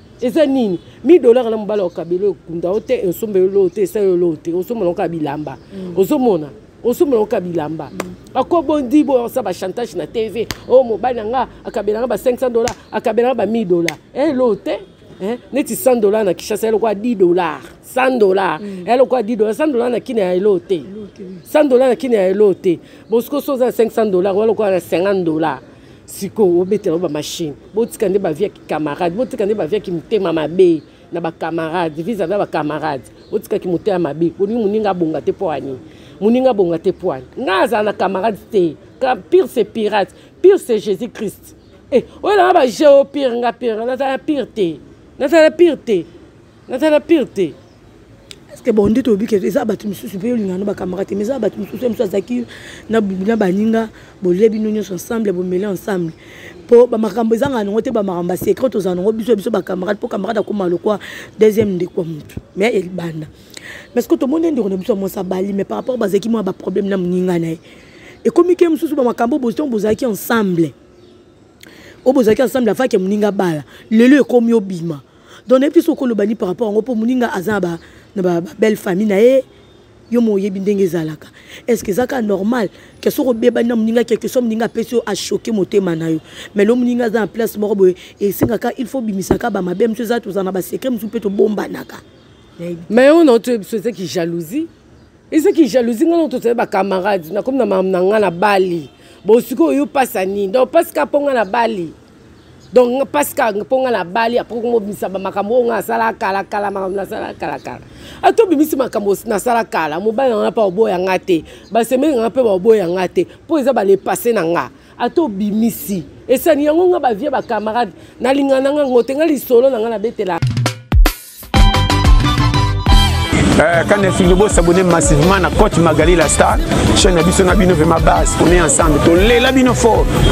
eza nini 1000 dollars na mobali akabeli okunda o te osombeli oloo te esali oloo te osomona oka bilamba mm. ozomona osomona oka bilamba mm. akobondi boye osa bachantage na tv o oh, mobali na nga akabela nga ba 500 dollars akabela nga ba 1000 dollars eloo eh, te Hein? neti 100 dollars na kishasa ya lokola 10 dollars 100 dollars mm. ya lokola 10 dollars 100 dollars na kini ya elo te 100 dollars na kini ya elo te bosiko so oza na 500 dollars oya lokola na 50 dollars sikoyo obetela ba machine botika nde bavia kicamarade botika nde bavia kimitema mabe na bacamarade visa na bacamarade botika kimotema mabe bolingi moninga abonga te mpo ani moninga abonga te mpo ani ngai azala na camarade te pire se pirate pire se jésus christ eh, oyo elanga ba jeu o pire nga pire nga nazala pire te nazala pire te nazala pire te parceke bonde tolobi ke eza bato mosusu mpe olingana no bakamara te mais eza bato mosusu mosusu azalaki na baninga bolia bino nyonso ensemble bomele ensemble mpo bamakambo ezanga nango te bamakambo ya secret tozala nango biso ya biso bacamarade mpo camarade akóma lokwa deuxième ndeko ya motu mais elibanda mais ceque tomoni ndeko na biso ya mwasi abali mais par rapport bazalaki mwa baproblème na moninga na ye ekomi ke mosusu bamakambo bozi ntango bozalaki ensemble oyo bozalaki ensemble afake moninga bala lelo ekomi obima donc nayebi te soki okoloba ni par rapport yango mpo moninga aza na babelle famille na ye yo mo oyebi ndenge ezalaka est ce que ezaka normal ke soki obebani na moninga quelque soit moninga apesi yo achoke motema na yo mais lo moninga aza na place moko boye esengaka il faut obimisaka bamabe mosusu eza tozala na basecret mosusu mpe tobombanaka mais oyo na otoyebi so ezaki jalousie ezaki jalousie ngai tozali bacamarade nakomi na mamu na ngai na bali bon sikoyo yo mpasi ya nini donc mpasi kaka mpo ngai na bali donc mpasi kaka mpo ngai na bali apres komobimisa bamakambo oyo ngai nasala kala kala makambo nasala kala kala ata obimisi makambo nasala kala mobali na ngai mpe oboya ngai te basemeli na ngai mpe baoboya ngai te mpo eza balepase na ngai ata obimisi esani yango ngai bavie bacamarade nalingana na ngai ngo te ngai lisolo na ngai nabetela Euh, quand est-ce que vous s'abonnez massivement à Coach Magali la star chaîne na biso na bino vraiment base on est ensemble to lela bino fort